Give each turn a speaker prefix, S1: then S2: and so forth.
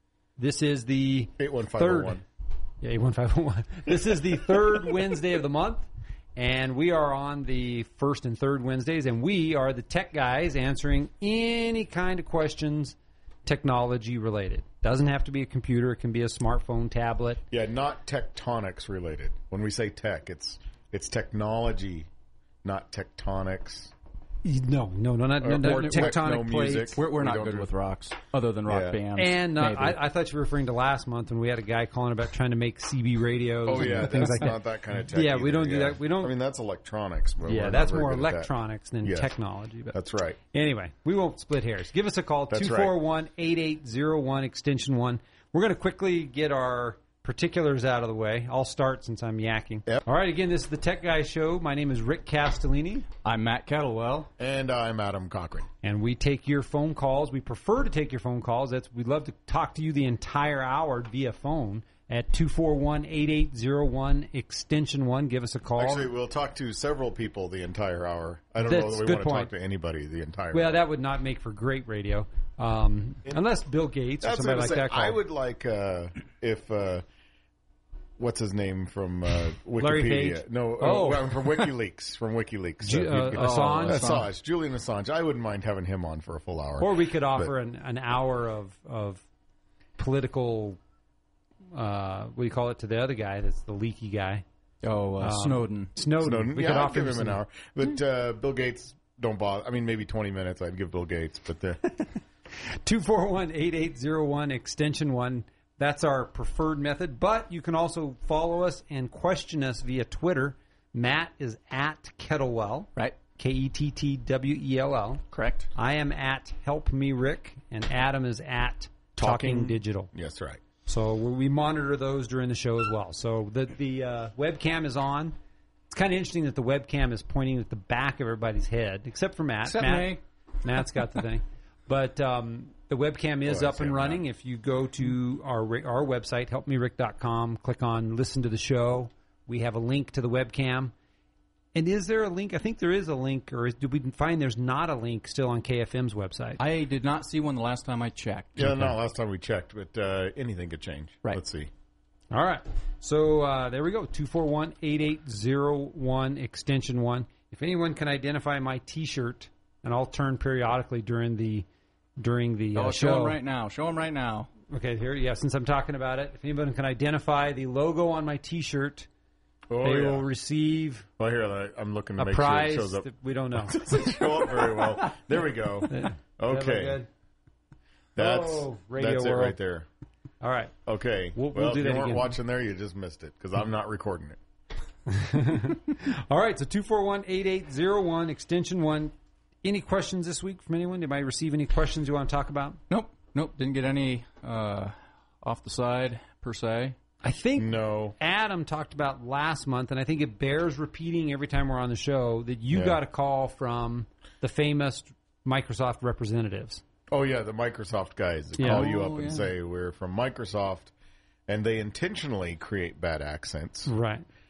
S1: This is the
S2: 81501.
S1: Third. Yeah, 81501. This is the third Wednesday of the month, and we are on the first and third Wednesdays, and we are the tech guys answering any kind of questions technology related. Doesn't have to be a computer, it can be a smartphone, tablet.
S2: Yeah, not tectonics related. When we say tech, it's it's technology, not tectonics.
S1: No, no, no, not, no,
S2: Or-
S1: no,
S2: or
S1: no,
S2: techno
S1: tectonic plates.
S2: music.
S3: We're, we're
S2: We
S3: not
S2: don't
S3: good
S2: do-
S3: with rocks, other than rock
S2: Yeah.
S3: bands.
S1: And uh,
S3: maybe.
S1: I, I thought you were referring to last month when we had a guy calling about trying to make CB radios.
S2: Oh
S1: and
S2: yeah,
S1: things
S2: that's
S1: like
S2: not that. kind of tech.
S1: Yeah, we
S2: either,
S1: don't do
S2: yeah.
S1: that. We don't-
S2: I mean, that's electronics. But
S1: that.
S2: we're
S1: Yeah,
S2: not
S1: that's
S2: very
S1: more
S2: good at that.
S1: electronics than
S2: Yes.
S1: technology. But
S2: That's right.
S1: anyway, we won't split hairs. Give us a call
S2: That's right.
S1: 241-8801 extension one. We're going to quickly get our particulars out of the way. I'll start since I'm yakking.
S2: Yep.
S1: All right, again, this is the Tech Guy Show. My name is Rick Castellini.
S3: I'm Matt Kettlewell.
S2: And I'm Adam Cochran.
S1: and we take your phone calls. We prefer to take your phone calls. That's we'd love to talk to you the entire hour via phone at 241-8801 extension 1. Give us a call.
S2: Actually, we'll talk to several people the entire hour. I don't
S1: That's
S2: know that
S1: good
S2: we want to
S1: point.
S2: talk to anybody the entire.
S1: well,
S2: hour.
S1: that would not make for great radio. Um, unless Bill Gates or
S2: that's what
S1: somebody
S2: I'm
S1: like
S2: saying.
S1: that called.
S2: I would like uh, if. Uh, What's his name from uh, Wikipedia?
S1: Larry Page?
S2: No,
S1: Oh.
S2: oh. from WikiLeaks. From WikiLeaks,
S1: Ju-
S2: Uh,
S1: uh,
S2: if you could-
S1: Assange?
S2: Assange, Julian Assange. I wouldn't mind having him on for a full hour.
S1: or we could offer an, an hour of of political uh, what do you call it to the other guy that's the leaky guy.
S3: Oh, uh, Snowden.
S1: Snowden.
S2: Snowden.
S1: We
S2: yeah,
S1: could
S2: I'd
S1: offer
S2: give him
S1: some-
S2: an hour. But uh, Bill Gates, don't bother. I mean, maybe 20 minutes I'd give Bill Gates, but uh, the,
S1: 241-8801 extension 1 that's our preferred method but you can also follow us and question us via twitter matt is at E kettlewell
S3: Right.
S1: k-e-t-t-w-e-l-l
S3: Correct.
S1: E i am at help me rick and adam is at talking, digital
S2: yes, right.
S1: so we we monitor those during the show as well so the, the uh, webcam is on it's kind of interesting that the webcam is pointing at the back of everybody's head except for matt
S3: Except
S1: matt,
S3: me.
S1: Matt's got the thing. But um, the webcam is
S2: Oh, I
S1: up
S2: see
S1: and
S2: it
S1: running. If you go to our our website, helpmerick.com, click on listen to the show. We have a link to the webcam. And is there a link? I think there is a link, or is, did we find there's not a link still on KFM's website?
S3: I did not see one the last time I checked.
S2: Yeah, no, last time we checked, but uh, anything could change.
S3: Right.
S2: Let's see.
S1: All right. So uh, there we go 241 8801 extension 1. If anyone can identify my t shirt, and I'll turn periodically during the during the uh,
S3: Oh, show
S1: show.
S3: him right now. Show him right now.
S1: Okay, here, yeah, since I'm talking about it, if anyone can identify the logo on my t shirt,
S2: Oh,
S1: they
S2: yeah.
S1: will receive
S2: well, here, I- I'm looking to
S1: a
S2: make
S1: prize.
S2: sure it shows up.
S1: that we don't know.
S2: Doesn't show up very well. There we go.
S1: Is that
S2: Okay.
S1: good?
S2: That's,
S1: Oh, Radio
S2: that's it
S1: World.
S2: right there.
S1: All right.
S2: Okay.
S1: We'll- we'll do
S2: if
S1: that
S2: you weren't
S1: again.
S2: watching there, you just missed it because I'm not recording it.
S1: All right, so 241 8801, extension 1. Any questions this week from anyone? Did I receive any questions you want to talk about?
S3: Nope. Nope. Didn't get any uh, off the side per se.
S1: I think
S2: No.
S1: Adam talked about last month, and I think it bears repeating every time we're on the show that you
S2: Yeah.
S1: got a call from the famous Microsoft representatives.
S2: Oh yeah, the Microsoft guys that
S1: Yeah.
S2: call you up
S3: Oh,
S2: and
S3: yeah.
S2: say we're from Microsoft, and they intentionally create bad accents,
S1: Right.